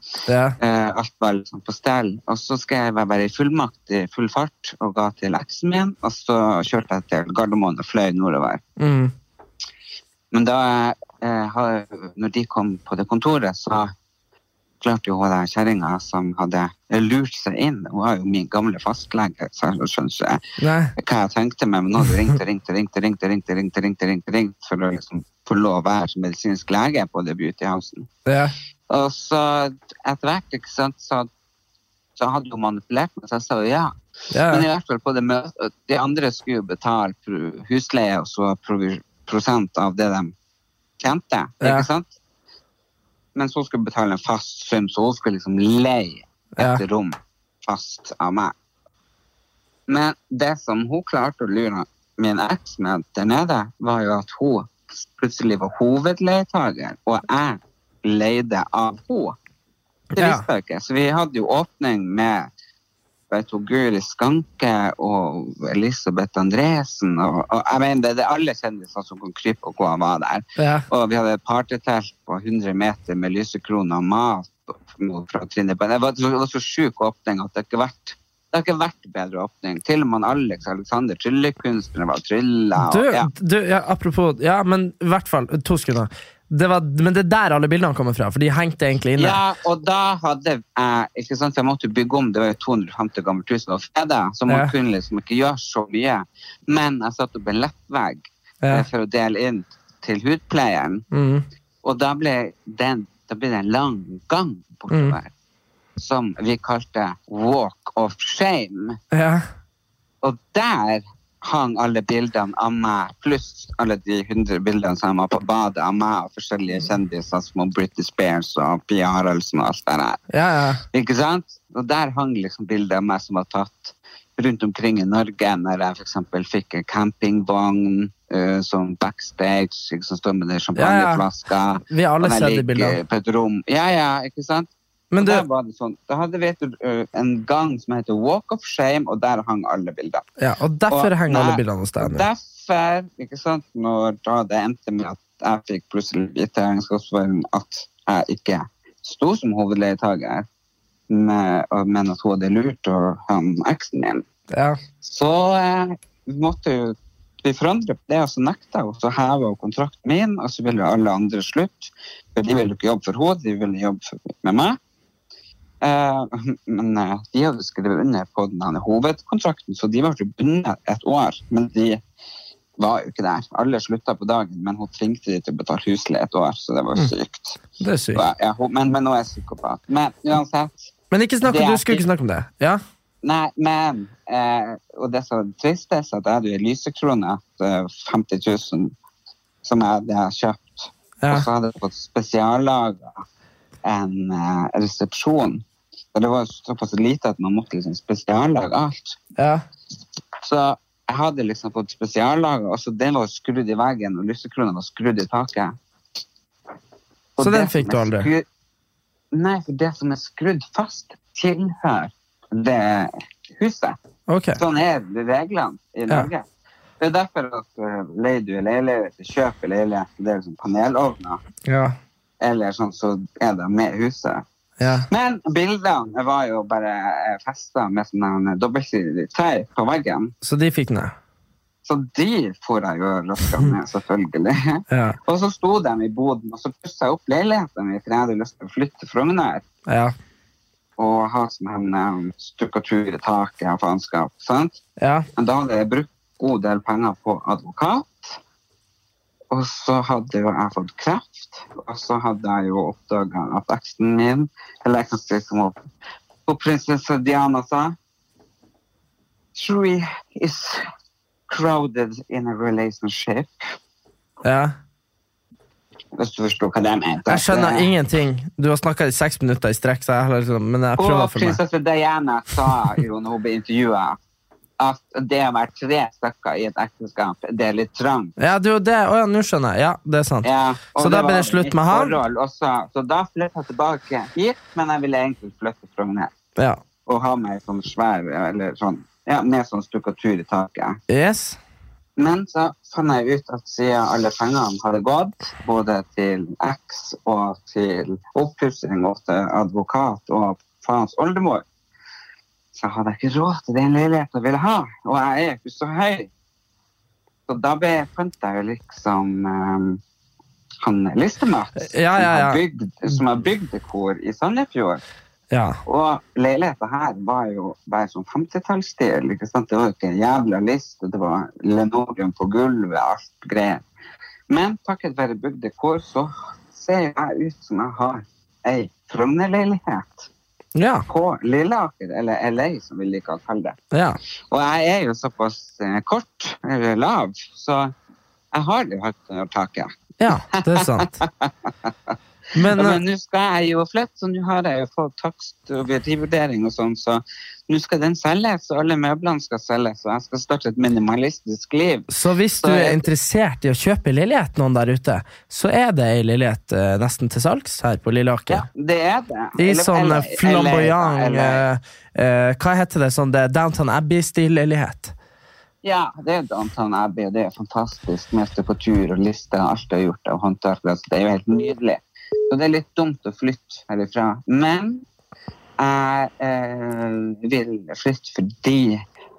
ja. Eh, alt var liksom på stell. Og så skrev jeg bare i fullmakt i full fart og ga til eksen min. Og så kjørte jeg til Gardermoen og fløy nordover. Mm, Men da eh, har- når de kom på det kontoret, så klarte jo hun der kjerringa som hadde lurt seg inn Hun var jo min gamle fastlege, så jeg skjønner ikke nei. hva jeg tenkte meg. Men nå hadde hun ringt og ringt og ringt og ringt og ringt, og ringt, og ringt, og ringt, og ringt for å liksom få lov å være som medisinsk lege på det beautyhousen. Ja. Og så etter hvert, ikke sant, så, så hadde hun manipulert meg, så jeg sa jo ja. Ja. Men i hvert fall på det møtet, de andre skulle jo betale pro- husleie og så provi- prosent av det de tjente, Ja. ikke sant? Men så skulle hun betale en fast sum, så hun skulle liksom leie et Ja. rom fast av meg. Men det som hun klarte å lure min eks med der nede, var jo at hun plutselig var hovedleietager, og jeg leide av henne. Det Ja. visste jeg ikke. Så vi hadde jo åpning med Elisabeth og Guri Skanke og Elisabeth Andresen. Og, og jeg mener, det, det er alle kjendiser som kan krype og gå og var der. Ja. Og vi hadde partetelt på 100 meter med lysekroner og mat. og- fra Trine Bø. Det var, det var så sjuk åpning at det ikke har vært det har ikke vært bedre åpning. Til og med Alex Alexander, tryllekunstneren, var trylla. og- Du, ja. du ja, apropos Ja, men i hvert fall, to sekunder. Det var, men det er der alle bildene kommer fra, for de hengte egentlig inne. Ja, og da hadde jeg ikke sant, for Jeg måtte bygge om, det var jo 250 gammelt hus, det var freda, så man Ja. kunne liksom ikke gjøre så mye. Men jeg satte opp en lettvegg Ja. eh, for å dele inn til hudpleieren, Mm. og da ble den da ble det en lang gang bortover. Som vi kalte Walk of Shame. ja. Og der hang alle bildene av meg, pluss alle de hundre bildene som var på badet av meg og forskjellige kjendiser som Britney Spears og Pia Haraldsen og alt det der. Ja, ja. Ikke sant? Og der hang liksom bildet av meg som var tatt rundt omkring i Norge, når jeg f.eks. fikk en campingvogn eh, som backstage, ikke, som står med det champagneflasker. Vi har alle Og den sett de ligger bildene. På et rom. Ja, ja, ikke sant? Men Og du, der var det sånn. Da hadde vi et, eh, en gang som heter Walk of Shame, og der hang alle bildene. ja, og derfor Og- henger alle nei, bildene hos deg og nå. Derfor, ikke sant, når da det endte med at jeg fikk plutselig vite i regnskapsføreren at jeg ikke sto som hovedleietager, men men at hun hadde lurt og han eksen min, Ja. så eh, måtte jo vi forandre på det, og så nekta hun. Så heva hun kontrakten min, og så ville jo alle andre slutte. For de ville jo ikke jobbe for henne, de ville jobbe for, med meg. Eh, men eh, de hadde skrevet under på denne hovedkontrakten, så de var jo bundet et år. Men de var jo ikke der. Alle slutta på dagen, men hun tvingte de til å betale husleie et år, så det var jo sykt. Det er sykt. Ja, ja, hun- men, men nå er jeg psykopat. Men uansett. Men ikke snakk Det om, er du skulle ikke snakke om det. Ja? Nei, men eh, Og det som er trist, er at jeg hadde jo en lysekrone til 50 000 som jeg hadde kjøpt. Ja. Og så hadde jeg fått spesiallaga en eh, resepsjon. Og det var jo såpass lite at man måtte liksom spesiallage alt. ja. Så jeg hadde liksom fått spesiallaga, og så den var skrudd i veggen, og lysekrona var skrudd i taket. Og Så den det som fikk du er aldri? skru- Nei, for det som er skrudd fast, tilhører det huset. Ok. Sånn er reglene i Norge. Det er derfor at eh, leier du en leilighet, eller kjøper leilighet, det er liksom panelovner, Ja. eller sånn, så er det med huset. Ja. Men bildene var jo bare festa med sånn en dobbeltsidig teip på veggen, Så de fikk ned. så de får jeg jo løska med, selvfølgelig. Ja. Og så sto de i boden, og så pussa jeg opp leiligheten min, for jeg hadde lyst til å flytte til Frogner Ja. og ha sånn um, stukkatur i taket og faenskap. sant? Ja. Men da hadde jeg brukt god del penger på advokat. Og så hadde jo jeg fått kreft, og så hadde jeg jo oppdaga at eksen min Eller eksen sin, som hun- hun prinsesse Diana sa Three is crowded in a relationship. ja. Hvis du forsto hva det mente. Jeg skjønner ingenting. Du har snakka i seks minutter i strekk, så jeg, har liksom, men jeg prøver Og for meg. prinsesse Diana sa jo når hun ble intervjua, at det å være tre stykker i et ekteskap, det er litt trangt. Ja, du, det, å ja, nå skjønner jeg. Ja, det er sant. Ja, og Så da ble var det slutt mitt med han? forhold Også, så da flytta jeg tilbake hit, men jeg ville egentlig flytte fra Frogner Ja. og ha meg sånn svær eller sånn, ja, med sånn stukkatur i taket. Yes. Men så fant jeg ut at siden alle pengene hadde gått, både til X og til oppussing og til advokat og faens oldemor, så hadde jeg ikke råd til den leiligheten jeg ville ha, og jeg er ikke så høy. Så da ble, fant jeg jo liksom ehm, han Listemat, Ja, ja, ja. som har bygd- som har bygdekor i Sandefjord. Ja. Og leiligheten her var jo bare sånn 50-tallsstil. ikke sant? Det var jo ikke en jævla list, og det var linoleum på gulvet, alt greier. Men takket være bygdekår, så ser jeg ut som jeg har ei Frogner-leilighet Ja. på Lilleaker, eller LA, som vi liker å kalle det. Ja. Og jeg er jo såpass eh, kort, eller lav, så jeg har det jo høyt under taket. ja. Det er sant. Men, Ja, eh, Men nå skal jeg jo flytte, så nå har jeg jo fått takst og verdivurdering og sånn, så nå skal den selges, og alle møblene skal selges, og jeg skal starte et minimalistisk liv. så hvis du så er jeg- interessert i å kjøpe leilighet noen der ute, så er det ei leilighet eh, nesten til salgs her på Lilleaker. Det er det. I Eller- sånn eller- eh, flamboyant eller- eller- eh, eh, Hva heter det? Sånn det er Downtown Abbey-stil-leilighet. Ja, det er Downtown Abbey, og det er fantastisk. Mester på tur og liste og alt jeg har gjort av håndverkere. Så det er jo helt nydelig. Så det er litt dumt å flytte herifra. Men jeg eh, vil flytte fordi